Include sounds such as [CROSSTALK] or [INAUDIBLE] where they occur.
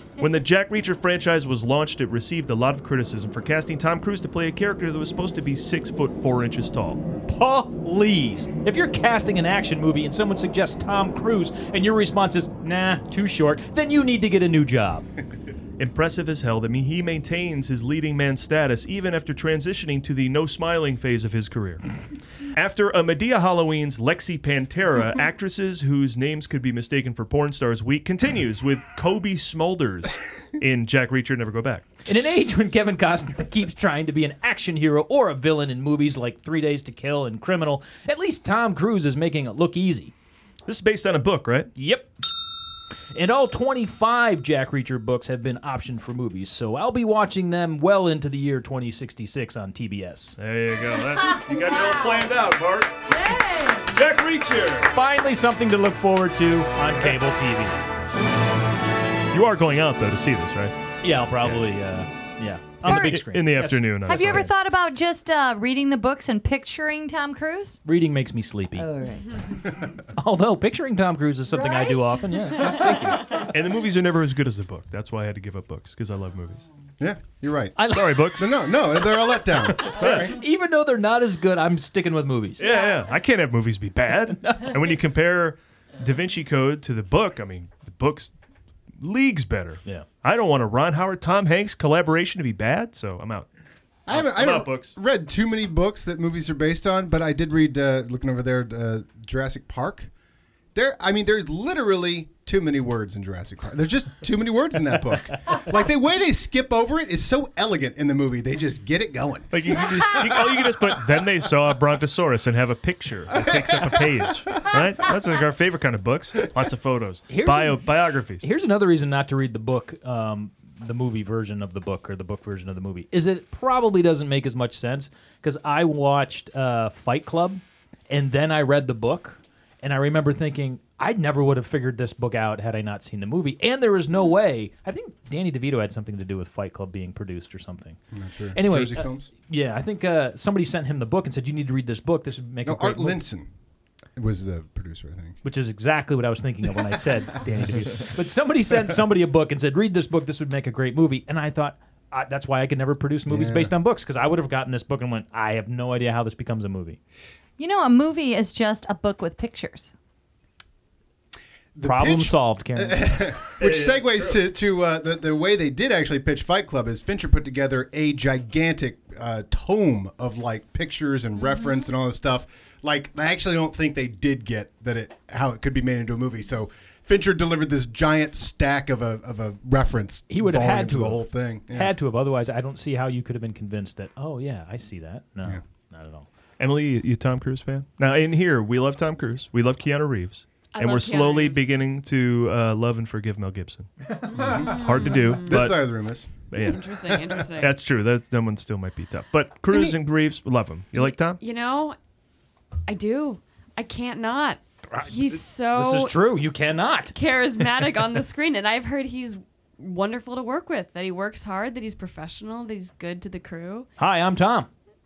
When the Jack Reacher franchise was launched, it received a lot of criticism for casting Tom Cruise to play a character that was supposed to be six foot four inches tall. Please. If you're casting an action movie and someone suggests Tom Cruise and your response is, nah, too short, then you need to get a new job. Impressive as hell that me- he maintains his leading man status even after transitioning to the no smiling phase of his career. After a Medea Halloween's Lexi Pantera, actresses whose names could be mistaken for porn stars week continues with Kobe Smulders in Jack Reacher Never Go Back. In an age when Kevin Costner [LAUGHS] keeps trying to be an action hero or a villain in movies like Three Days to Kill and Criminal, at least Tom Cruise is making it look easy. This is based on a book, right? Yep. And all 25 Jack Reacher books have been optioned for movies, so I'll be watching them well into the year 2066 on TBS. There you go. [LAUGHS] That's, you got it all planned out, Bart. Jack Reacher. Finally, something to look forward to on cable TV. You are going out though to see this, right? Yeah, I'll probably, yeah, uh, yeah. on the big screen. in the Yes. afternoon. Have you ever thought about just uh, reading the books and picturing Tom Cruise? Reading makes me sleepy. All right. [LAUGHS] Although picturing Tom Cruise is something I do Right? often. Yes. And the movies are never as good as the book. That's why I had to give up books because I love movies. Yeah, you're right. I, Sorry, books. No, no, no, they're [LAUGHS] a letdown. Sorry. Even though they're not as good, I'm sticking with movies. [LAUGHS] Yeah, yeah. I can't have movies be [LAUGHS] bad. And when you compare Da Vinci Code to the book, I mean, the book's leagues better. Yeah. I don't want a Ron Howard Tom Hanks collaboration to be bad, so I'm out. I haven't, I I'm out haven't books. read too many books that movies are based on, but I did read, uh, looking over there, uh, Jurassic Park. There, I mean, there's literally too many words in Jurassic Park. There's just too many words in that [LAUGHS] book. Like the way they skip over it is so elegant in the movie. They just get it going. Like you can just you, all you can just put. Then they saw a brontosaurus and have a picture that takes up a page, right? That's like our favorite kind of books. Lots of photos, Here's bio a- biographies. Here's another reason not to read the book, um, the movie version of the book or the book version of the movie, is that it probably doesn't make as much sense because I watched uh, Fight Club and then I read the book and I remember thinking I never would have figured this book out had I not seen the movie. And there is no way. I think Danny DeVito had something to do with Fight Club being produced or something. I'm not sure. Anyway, Jersey uh, Films? Yeah, I think uh, somebody sent him the book and said you need to read this book. This would make No, a great Art movie." Linson was the producer, I think. which is exactly what I was thinking of when I [LAUGHS] said Danny DeVito. But somebody sent somebody a book and said, "Read this book. This would make a great movie." And I thought I, that's why I could never produce movies Yeah. based on books because I would have gotten this book and went, "I have no idea how this becomes a movie." You know, a movie is just a book with pictures. The Problem pitch- solved, [LAUGHS] Karen. Which segues to, to uh, the, the way they did actually pitch Fight Club is Fincher put together a gigantic uh, tome of like pictures Mm-hmm. and reference and all this stuff. Like I actually don't think they did get that it how it could be made into a movie. So Fincher delivered this giant stack of a of a reference. He would have volume had to the have. whole thing. Yeah. Had to have, otherwise I don't see how you could have been convinced that. Oh yeah, I see that. No, not at all. Emily, you, you a Tom Cruise fan? Now in here, we love Tom Cruise. We love Keanu Reeves, I and love we're Keanu slowly Reeves. beginning to uh, love and forgive Mel Gibson. Mm-hmm. Hard to do, this but side of the room is. yeah, Interesting, interesting. that's true. That's that one still might be tough. But Cruise and Reeves, we love him. You like Tom? you know, I do. I can't not. He's so Oh. This is true. You cannot. [LAUGHS] charismatic on the screen, and I've heard he's wonderful to work with. That he works hard. That he's professional. That he's good to the crew. Hi, I'm Tom.